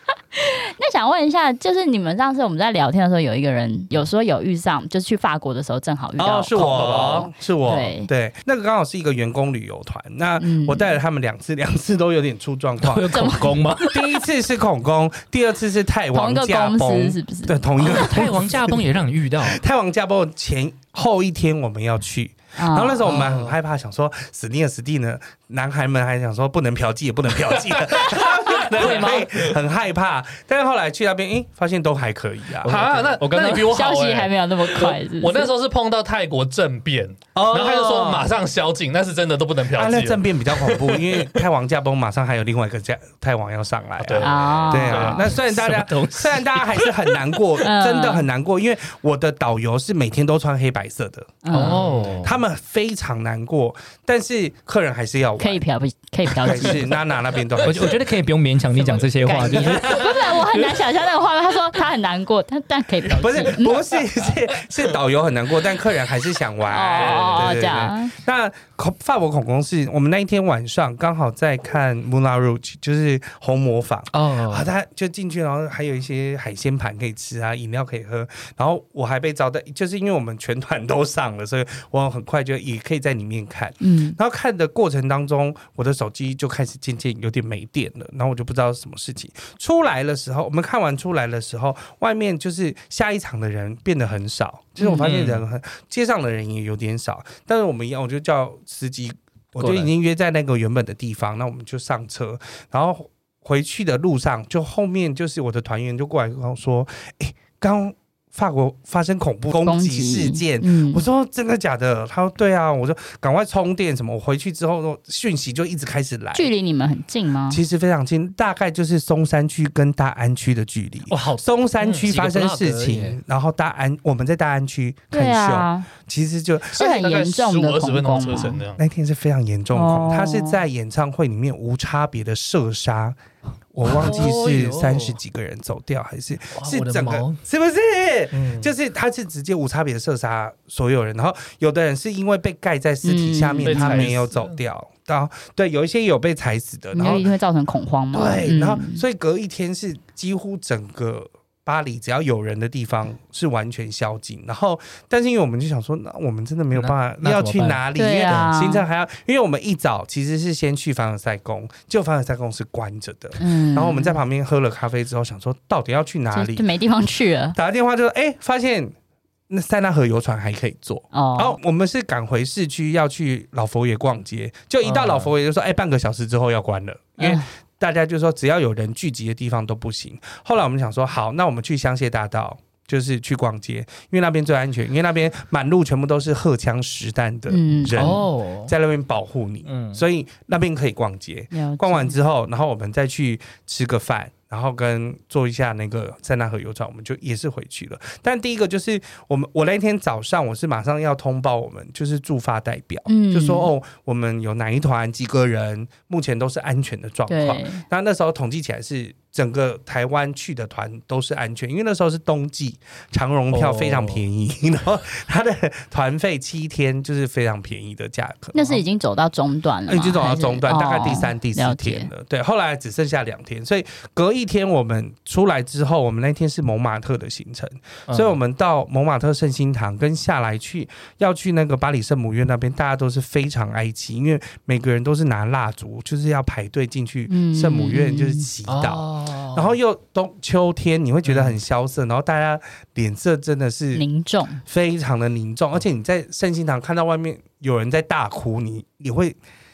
那想问一下，就是你们上次我们在聊天的时候，有一个人有说有遇上，就是去法国的时候正好遇到，嗯哦，是我，是我，对对，那个刚好是一个员工旅游团，那嗯我带了他们两次，两次都有点出状 况会。有恐攻吗？第一次是孔工， 第二次是太同王一个驾公司崩，是不哦是？对，同一个太 王驾崩也让你遇到，太王驾崩前后一天我们要去，然然后那时候我嗯们很害怕，想说死定了死定了，男孩们还想说不能嫖妓也不能嫖妓， 对吗？很害怕，但是后来去那边，诶，发现都还可以啊。啊，那我刚刚那你比我好消息欸还没有那么快，我我那时候候是碰到泰国政变，哦然后他就说马上宵禁，那是真的都不能嫖啊，那妓政了。变比较恐怖，因为太王驾崩，马上还有另外一个驾太王要上来、啊。对啊，对啊，那虽然大什家么东西虽然大家还是很难 过，嗯真的很难过，因为我的导游是每天都穿黑白色的，嗯哦，他们非常难过，但是客人还是要玩，可以嫖不可以嫖还妓。是娜娜那边都我还我是觉得可以不用勉强你讲这些话，就是不是，我很难想象那个画面。他说他很难过，但但可以嫖妓。不是 不是是是导游很难过，但客人还是想玩。哦哦，哎这对对对。样那恐法国恐攻是我们那一天晚上刚好在看《Moulin Rouge》，就是红模仿。 啊，哦，他就进去，然后还有一些海鲜盘可以吃啊，饮料可以喝。然后我还被招待，就是因为我们全团都上了，所以我很快就也可以在里面看。嗯，然后看的过程当中，我的手机就开始渐渐有点没电了，然后我就不知道是什么事情。出来的时候，我们看完出来的时候，外面就是下一场的人变得很少，就是我发现人很、街上的人也有点少，但是我们一样，我就叫司机，我就过来已经约在那个原本的地方，那我们就上车，然后回去的路上，就后面就是我的团员就过来跟我说，哎，刚。法国发生恐怖攻击事件，嗯我说真的假的？他说对啊，我说赶快充电什么。我回去之后，讯息就一直开始来，距离你们很近吗？其实非常近，大概就是松山区跟大安区的距离。哇，好松山区发生事哦嗯几情，个 block 而已然后大安我们在大安区很对凶，啊，其实就是很严重十的五二十分恐啊钟攻车程吗？这样。那天是非常严重的恐哦他是在演唱会里面无差别的射杀，我忘记哦是哟三十几个人走掉还是哇是我的整个毛是不是？嗯，就是他是直接无差别的射杀所有人，然后有的人是因为被盖在尸体下面，嗯他被踩没有死的走掉，然后对，有一些有被踩死的，你然就后一定会造成恐慌吗？对，嗯然后所以隔一天是几乎整个巴黎只要有人的地方是完全宵禁，然后但是因为我们就想说，那我们真的没有办那法那要怎么去办哪里，因对为啊，行程还要，因为我们一早其实是先去凡尔赛宫，就凡尔赛宫是关着的，嗯然后我们在旁边喝了咖啡之后，想说到底要去哪就里就，没地方去了。打个电话就说，哎，发现那塞纳河游船还可以坐。然后哦，我们是赶回市区要去老佛爷逛街，就一到老佛爷就说，哎、半个小时之后要关了，因为嗯大家就说只要有人聚集的地方都不行。后来我们想说，好，那我们去香榭大道。就是去逛街，因为那边最安全，因为那边满路全部都是荷枪实弹的嗯人，哦，在那边保护你，嗯，所以那边可以逛街。了解逛完之后，然后我们再去吃个饭，然后跟做一下那个塞纳河游船，我们就也是回去了。但第一个就是我们，我那天早上我是马上要通报我们就是驻发代表，嗯就说哦，我们有哪一团几个人，目前都是安全的状况。对，那那时候统计起来是整个台湾去的团都是安全，因为那时候是冬季，长荣票非哦常便宜， 然后它的团费七天就是非常便宜的价格。那是已经走到中段了吗，已经走到嗯还是中段，大概第哦三、第四了天解了。对，后来只剩下两天，所以隔一天我们出来之后，我们那天是蒙马特的行程，嗯所以我们到蒙马特圣心堂跟下来去要去那个巴黎圣母院那边，大家都是非常哀戚，因为每个人都是拿蜡烛，就是要排队进去嗯圣母院就是祈祷。哦然后又冬秋天，你会觉得很萧瑟，然后大家脸色真的是凝重，非常的凝嗯重，而且你在圣心堂看到外面有人在大哭，你你会